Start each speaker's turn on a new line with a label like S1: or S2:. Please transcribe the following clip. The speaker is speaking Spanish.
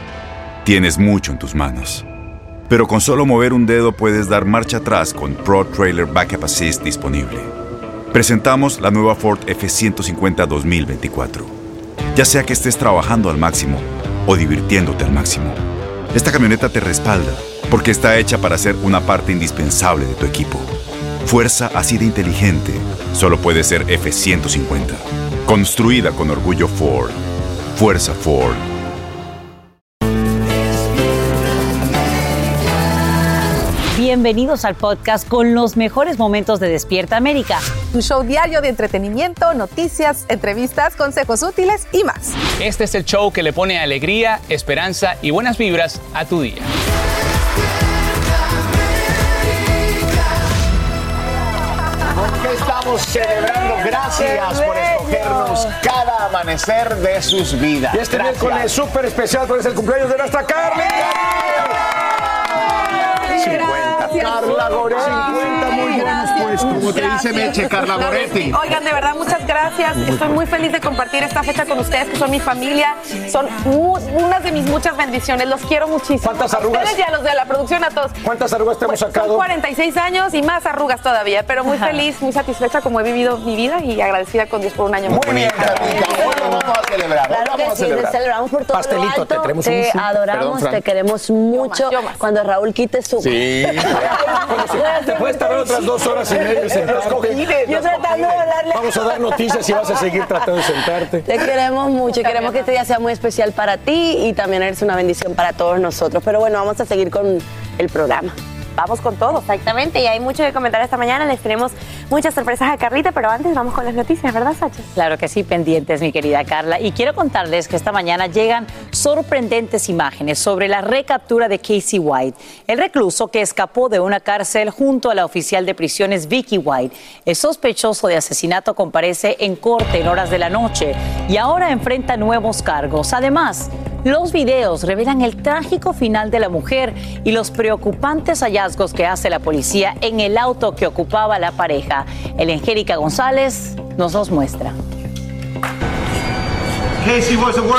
S1: Tienes mucho en tus manos. Pero con solo mover un dedo puedes dar marcha atrás con Pro Trailer Backup Assist disponible. Presentamos la nueva Ford F150 2024. Ya sea que estés trabajando al máximo o divirtiéndote al máximo, esta camioneta te respalda porque está hecha para ser una parte indispensable de tu equipo. Fuerza así de inteligente solo puede ser F150. Construida con orgullo Ford. Fuerza Ford.
S2: Bienvenidos al podcast con los mejores momentos de Despierta América.
S3: Tu show diario de entretenimiento, noticias, entrevistas, consejos útiles y más.
S4: Este es el show que le pone alegría, esperanza y buenas vibras a tu día.
S5: Porque estamos celebrando. Gracias por escogernos cada amanecer de sus vidas.
S6: Y este
S5: Gracias.
S6: miércoles súper especial, porque es el cumpleaños de nuestra Carly.
S5: 50. Carla Goretti.
S6: 50 pues, como te dice Meche, Carla Goretti.
S3: Oigan, de verdad, muchas gracias. Estoy muy feliz de compartir esta fecha con ustedes, que son mi familia. Son unas de mis muchas bendiciones. Los quiero muchísimo.
S6: ¿Cuántas
S3: A
S6: arrugas?
S3: ustedes y a los de la producción, a todos.
S6: ¿Cuántas arrugas te hemos
S3: Pues, son
S6: sacado?
S3: 46 años y más arrugas todavía, pero muy feliz, muy satisfecha como he vivido mi vida y agradecida con Dios por un año más.
S5: Muy bien, Carlita. Hoy lo vamos a celebrar. Hoy
S7: Claro
S5: vamos
S7: que
S5: a
S7: sí, te
S5: celebrar.
S7: celebramos por todo
S6: Pastelito,
S7: lo alto.
S6: te traemos
S7: te
S6: un-
S7: adoramos,
S6: Perdón,
S7: te queremos mucho.
S3: yo más.
S7: Cuando Raúl quite su...
S5: Sí.
S6: Te puedes tardar otras dos horas y media y sentarte.
S7: Yo tratando de hablarle.
S6: Vamos a dar noticias y vas a seguir tratando de sentarte.
S7: Te queremos mucho y queremos que este día sea muy especial para ti y también eres una bendición para todos nosotros. Pero bueno, vamos a seguir con el programa.
S3: Vamos con todo.
S8: Exactamente, y hay mucho que comentar esta mañana. Les tenemos muchas sorpresas a Carlita, pero antes vamos con las noticias, ¿verdad, Sacha?
S2: Claro que sí, pendientes, mi querida Carla. Y quiero contarles que esta mañana llegan sorprendentes imágenes sobre la recaptura de Casey White, el recluso que escapó de una cárcel junto a la oficial de prisiones Vicky White. El sospechoso de asesinato comparece en corte en horas de la noche y ahora enfrenta nuevos cargos. Además, los videos revelan el trágico final de la mujer y los preocupantes hallazgos que hace la policía en el auto que ocupaba la pareja. El Angélica González nos los muestra.
S9: Casey